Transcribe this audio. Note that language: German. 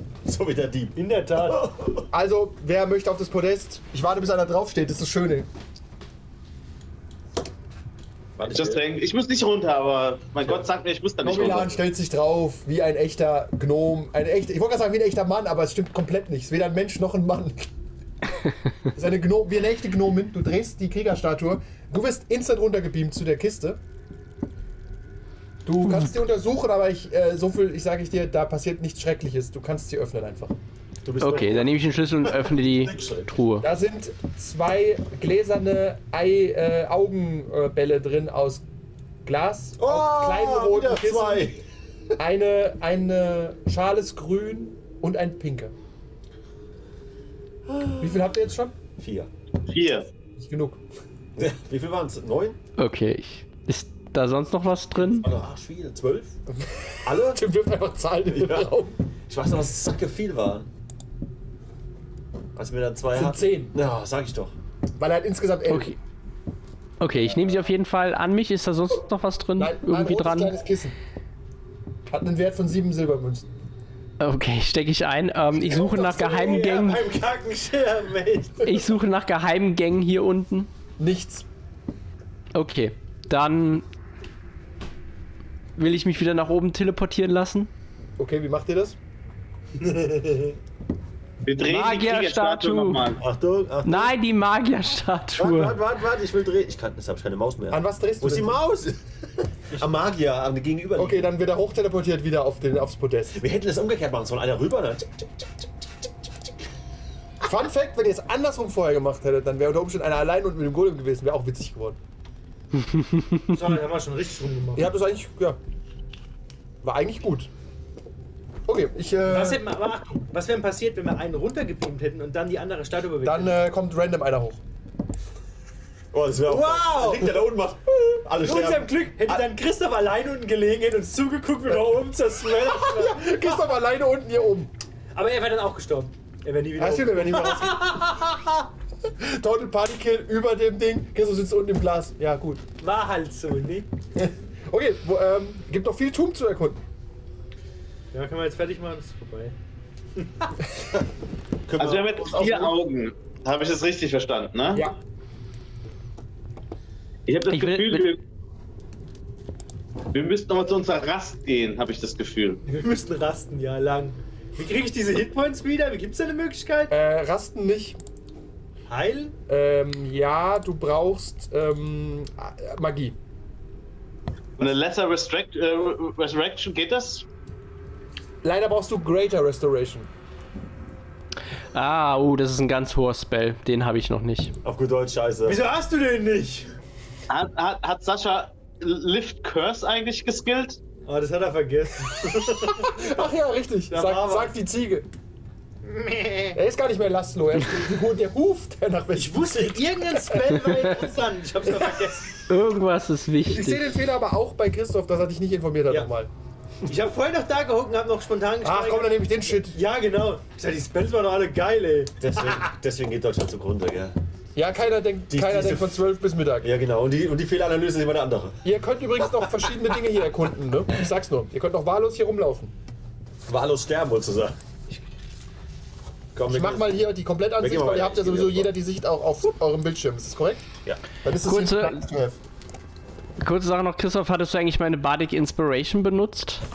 So wie der Dieb. In der Tat. Also, wer möchte auf das Podest? Ich warte, bis einer draufsteht, das ist das Schöne. Warte, ich will- Deswegen, ich muss nicht runter, aber mein Gott sagt mir, ich muss da nicht runter. Dobilan stellt sich drauf wie ein echter Gnom. Ein echter, ich wollte gerade sagen, wie ein echter Mann, aber es stimmt komplett nicht. Es ist weder ein Mensch noch ein Mann. Es ist eine Gnom, wie eine echte Gnomin. Du drehst die Kriegerstatue. Du wirst instant runtergebeamt zu der Kiste. Du kannst sie untersuchen, aber ich, äh, so viel, ich sage ich dir, da passiert nichts Schreckliches. Du kannst sie öffnen einfach. Du bist Okay, doch- dann nehme ich den Schlüssel und öffne die Truhe. Da sind zwei gläserne Ei, äh, Augenbälle drin aus Glas, aus kleinen Oh, roten wieder Kissen. zwei. Eine, eine Schale ist grün und ein pinker. Wie viel habt ihr jetzt schon? Vier. Hier. Nicht genug. Wie viel waren es? Neun? Okay, ich, ist da sonst noch was drin? Warte, ah, viel. Zwölf? Alle? Tim wirft einfach Zahlen in den Ja. Raum. Ich weiß noch, was Sacke viel waren. Als wir dann zwei Sind hatten. zehn. Na, sag ich doch. Weil er hat insgesamt elf. Okay. Okay, ich nehme sie auf jeden Fall an mich. Ist da sonst noch was drin? Nein, ein Irgendwie rotes dran? kleines Kissen. Hat einen Wert von sieben Silbermünzen. Okay, stecke ich ein. Ähm, ich suche nach geheimen Gängen. Ja, beim Kackenschirm, ey. Ich suche nach geheimen Gängen hier unten. Nichts. Okay, dann will ich mich wieder nach oben teleportieren lassen. Okay, wie macht ihr das? Wir drehen die Magierstatue. Kriegerstatue nochmal. Achtung, Achtung. Nein, die Warte, Magierstatue. warte, warte, warte, ich will drehen. Ich kann, jetzt habe ich keine Maus mehr. An was drehst du Wo ist die denn? Maus? Am Magier, am gegenüber. Okay, dann wird er hochteleportiert wieder auf den, aufs Podest. Wir hätten das umgekehrt machen sollen. Einer rüber, dann. Fun Fact, wenn ihr es andersrum vorher gemacht hättet, dann wäre unter Umständen einer allein und mit dem Golem gewesen, wäre auch witzig geworden. Das haben wir schon richtig rumgemacht. Ihr habt es eigentlich, ja, war eigentlich gut. Okay, ich, Was, äh, hätten wir, aber Achtung, was wäre denn passiert, wenn wir einen runtergepimpt hätten und dann die andere Statue bewegt? dann äh, kommt random einer hoch. Oh, das wäre auch. Wow! Liegt der da unten, macht. Alle Mit unserem sterben. Glück hätte dann Christoph allein unten gelegen, hätte uns zugeguckt, wie wir oben zerschmettert werden. Christoph alleine unten hier oben. Aber er wäre dann auch gestorben. Er wäre nie wieder. Ja, stimmt, wir werden nicht mehr rausgehen. Total Party Kill über dem Ding. Christoph sitzt unten im Glas. Ja, gut. oben. War halt so, ne? Okay, wo, ähm, gibt noch viel Tum zu erkunden. Ja, können wir jetzt fertig machen, ist vorbei. Können Also wir haben jetzt vier Augen. Habe ich das richtig verstanden, ne? Ja. Ich habe das Ich will- Gefühl, will- wir, wir müssten nochmal zu unserer Rast gehen, habe ich das Gefühl. Wir müssten rasten, ja, lang. Wie kriege ich diese Hitpoints wieder? Wie gibt's da eine Möglichkeit? Äh, rasten nicht. Heilen? Ähm, ja, du brauchst ähm, äh, Magie. Eine Lesser Restract, äh, Resurrection, geht das? Leider brauchst du Greater Restoration. Ah, oh, das ist ein ganz hoher Spell. Den habe ich noch nicht. Auf gut Deutsch, scheiße. Wieso hast du den nicht? Hat, hat, hat Sascha Lift Curse eigentlich geskillt? Oh, das hat er vergessen. Ach ja, richtig. Da war Sagt was. sag die Ziege. Er ist gar nicht mehr lastlos. Er ist der Huf, der nach Ich Westen. wusste, irgendein Spell war interessant. Ich hab's nur vergessen. Irgendwas ist wichtig. Ich sehe den Fehler aber auch bei Christoph, dass er dich nicht informiert hat Ja. nochmal. Ich hab vorhin noch da gehockt und hab noch spontan Ach komm, dann nehme ich den Shit. Ja, genau. Ich sag, die Spells waren doch alle geil, ey. Deswegen, deswegen geht Deutschland zugrunde, gell? Ja, keiner denkt, Die- keiner diese- denkt von 12 bis Mittag. Ja, genau. Und die, und die Fehlanalyse ist immer eine andere. Ihr könnt übrigens noch verschiedene Dinge hier erkunden, ne? Ich sag's nur. Ihr könnt noch wahllos hier rumlaufen. Wahllos sterben, sozusagen. Komm, Ich wir mach gehen- mal hier die Komplettansicht, Weggehen wir weil ihr mal. habt ja sowieso jeder die Sicht auch auf eurem Bildschirm. Ist das korrekt? Ja. Dann ist es Kurze- nicht nice to have. Kurze Sache noch, Christoph, hattest du eigentlich meine Bardic Inspiration benutzt?